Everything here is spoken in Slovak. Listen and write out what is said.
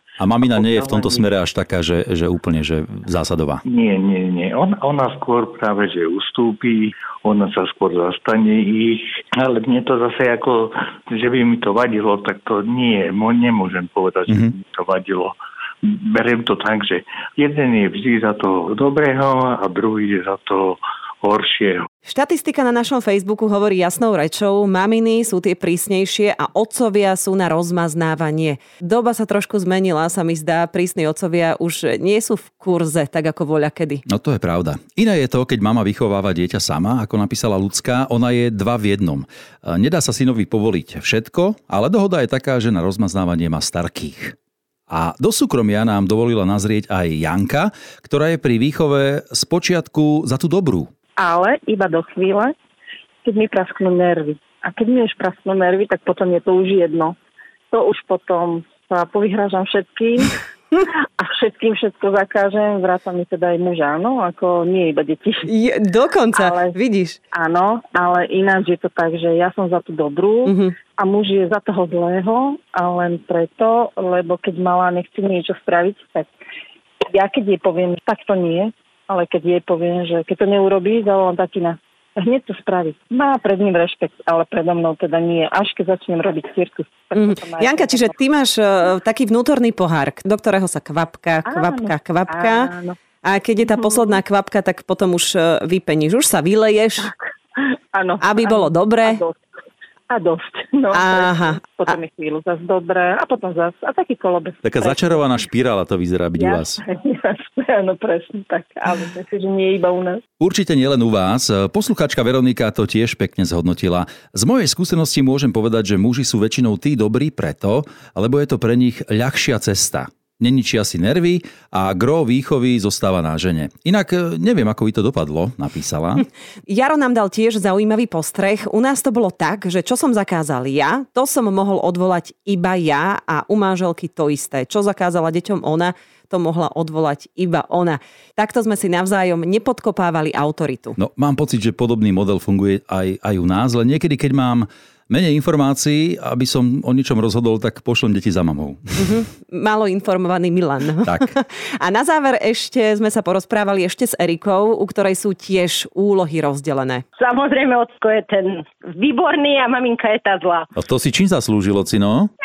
A mamina nie je v tomto smere až taká, že, že úplne že zásadová. Nie, nie, nie. On, ona skôr práve, že ustúpi, ona sa skôr zastane ich, ale mne to zase ako, že by mi to vadilo, tak to nie, nemôžem povedať, mm-hmm. že by mi to vadilo beriem to tak, že jeden je vždy za to dobrého a druhý je za to horšieho. Štatistika na našom Facebooku hovorí jasnou rečou, maminy sú tie prísnejšie a otcovia sú na rozmaznávanie. Doba sa trošku zmenila, sa mi zdá, prísni otcovia už nie sú v kurze, tak ako voľa kedy. No to je pravda. Iné je to, keď mama vychováva dieťa sama, ako napísala ľudská, ona je dva v jednom. Nedá sa synovi povoliť všetko, ale dohoda je taká, že na rozmaznávanie má starkých. A do súkromia nám dovolila nazrieť aj Janka, ktorá je pri výchove z počiatku za tú dobrú ale iba do chvíle, keď mi prasknú nervy. A keď mi už prasknú nervy, tak potom je to už jedno. To už potom sa povyhrážam všetkým a všetkým všetko zakážem, vrátam mi teda aj muža, áno, ako nie iba deti. Je, dokonca, ale, vidíš. Áno, ale ináč je to tak, že ja som za tú dobrú uh-huh. a muž je za toho zlého a len preto, lebo keď malá nechce niečo spraviť, tak ja keď jej poviem, tak to nie, ale keď jej poviem, že keď to neurobí, zavolám tatina. Hneď to spraví. Má pred ním rešpekt, ale predo mnou teda nie. Až keď začnem robiť cirkus. Mm. Janka, čiže ty máš uh, taký vnútorný pohár, do ktorého sa kvapka, kvapka, kvapka. Áno. A keď je tá posledná kvapka, tak potom už e, vypeníš, už sa vyleješ, Áno. aby áno. bolo A dobre. dosť. A dosť. No, Aha. Potom je chvíľu zase dobré a potom zase. A taký kolobes. Taká začarovaná špirála to vyzerá byť u vás. Jasné, áno, presne tak. Ale myslím, že nie iba u nás. Určite nielen u vás. Posluchačka Veronika to tiež pekne zhodnotila. Z mojej skúsenosti môžem povedať, že muži sú väčšinou tí dobrí preto, lebo je to pre nich ľahšia cesta. Neničia si nervy a gro výchovy zostáva na žene. Inak e, neviem, ako by to dopadlo, napísala. Jaro nám dal tiež zaujímavý postreh. U nás to bolo tak, že čo som zakázal ja, to som mohol odvolať iba ja a u manželky to isté. Čo zakázala deťom ona, to mohla odvolať iba ona. Takto sme si navzájom nepodkopávali autoritu. No, mám pocit, že podobný model funguje aj, aj u nás, len niekedy, keď mám menej informácií, aby som o ničom rozhodol, tak pošlem deti za mamou. Malo informovaný Milan. Tak. A na záver ešte sme sa porozprávali ešte s Erikou, u ktorej sú tiež úlohy rozdelené. Samozrejme, ocko je ten výborný a maminka je tá zlá. A to si čím zaslúžil, ocino?